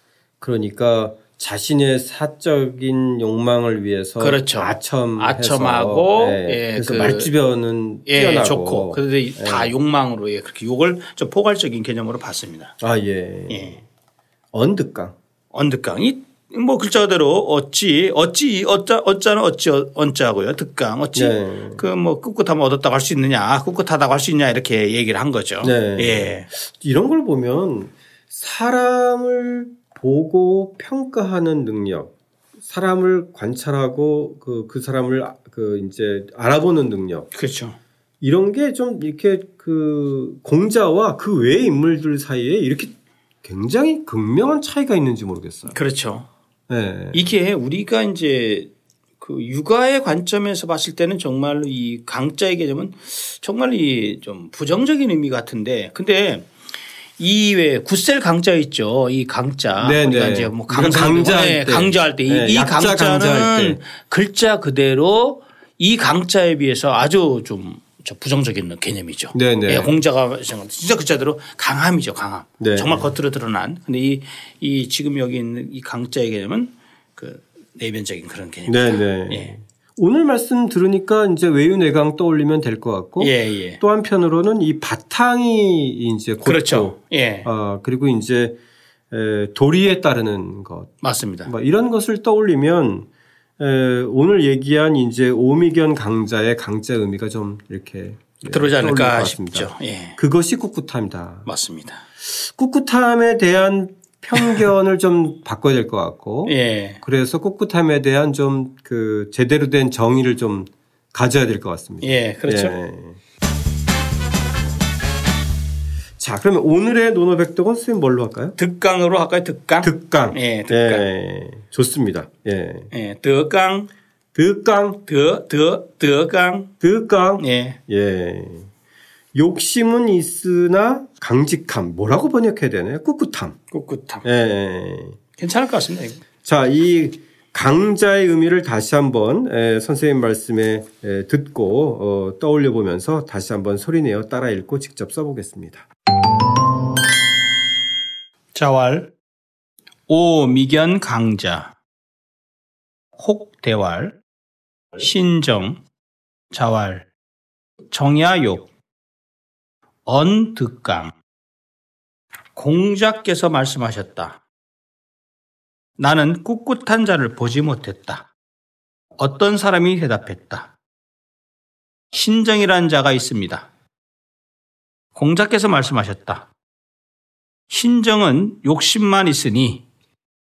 그러니까 자신의 사적인 욕망을 위해서 그렇죠. 아첨해서 아첨하고, 예, 그래서 그- 말주변은 예, 뛰어나고 네. 좋고. 그런데 다 욕망으로 예, 그렇게 욕을 좀 포괄적인 개념으로 봤습니다. 아 예. 예. 언득강. 언득강이 뭐 글자 그대로 어찌 어찌 어짜 어짜는 어찌 언짜고요. 득강 어찌 네. 그 뭐 꿋꿋하면 얻었다고 할 수 있느냐 꿋꿋하다고 할 수 있냐 이렇게 얘기를 한 거죠. 네. 예. 이런 걸 보면 사람을 보고 평가하는 능력, 사람을 관찰하고 그, 그 사람을 아- 그 이제 알아보는 능력 그렇죠. 이런 게 좀 이렇게 그 공자와 그 외의 인물들 사이에 이렇게 굉장히 극명한 차이가 있는지 모르겠어요. 그렇죠. 네. 이게 우리가 이제 그 육아의 관점에서 봤을 때는 정말로 이 강자의 개념은 정말 이 좀 부정적인 의미 같은데 근데 이외 굿셀 강자 있죠. 이 강자. 네, 우리가 네. 이제 뭐 이건 강자 강자할 때. 강자할 때. 이- 네, 이 약자 강자는 강자할 때. 글자 그대로 이 강자에 비해서 아주 좀저 부정적인 개념이죠. 네, 네. 예, 공자가 생각한 진짜 글자대로 강함이죠. 강함. 네. 정말 겉으로 드러난. 근데 이, 이 지금 여기 있는 이 강자의 개념은 그 내면적인 그런 개념. 네, 네. 예. 오늘 말씀 들으니까 이제 외유내강 떠올리면 될 것 같고 예, 예. 또 한편으로는 이 바탕이 이제 곧고 그렇죠. 예. 아, 그리고 이제 에, 도리에 따르는 것 맞습니다. 뭐 이런 것을 떠올리면 에, 오늘 얘기한 이제 오미견 강자의 강자 의미가 좀 이렇게 예, 들어오지 떠올릴 것 않을까 같습니다. 싶죠. 예. 그것이 꿋꿋함이다. 맞습니다. 꿋꿋함에 대한 편견을 좀 바꿔야 될 것 같고 예. 그래서 꿋꿋함에 대한 좀 그 제대로 된 정의를 좀 가져야 될 것 같습니다. 예, 그렇죠. 예. 자, 그러면 오늘의 노노백독은 선생님 뭘로 할까요? 득강으로 할까요? 득강? 그 득강. 예, 득강. 예, 좋습니다. 예. 그 예. 득강, 득강, 그 득, 득, 득강. 득강. 예. 예. 욕심은 있으나 강직함. 뭐라고 번역해야 되나요? 꿋꿋함. 꿋꿋함. 예. 괜찮을 것 같습니다. 이거. 자, 이 강자의 의미를 다시 한번 에, 선생님 말씀에 에, 듣고 어, 떠올려 보면서 다시 한번 소리내어 따라 읽고 직접 써보겠습니다. 자왈 오미견 강자 혹대왈 신정 자왈 정야욕 언득강 공자께서 말씀하셨다. 나는 꿋꿋한 자를 보지 못했다. 어떤 사람이 대답했다. 신정이란 자가 있습니다. 공자께서 말씀하셨다. 신정은 욕심만 있으니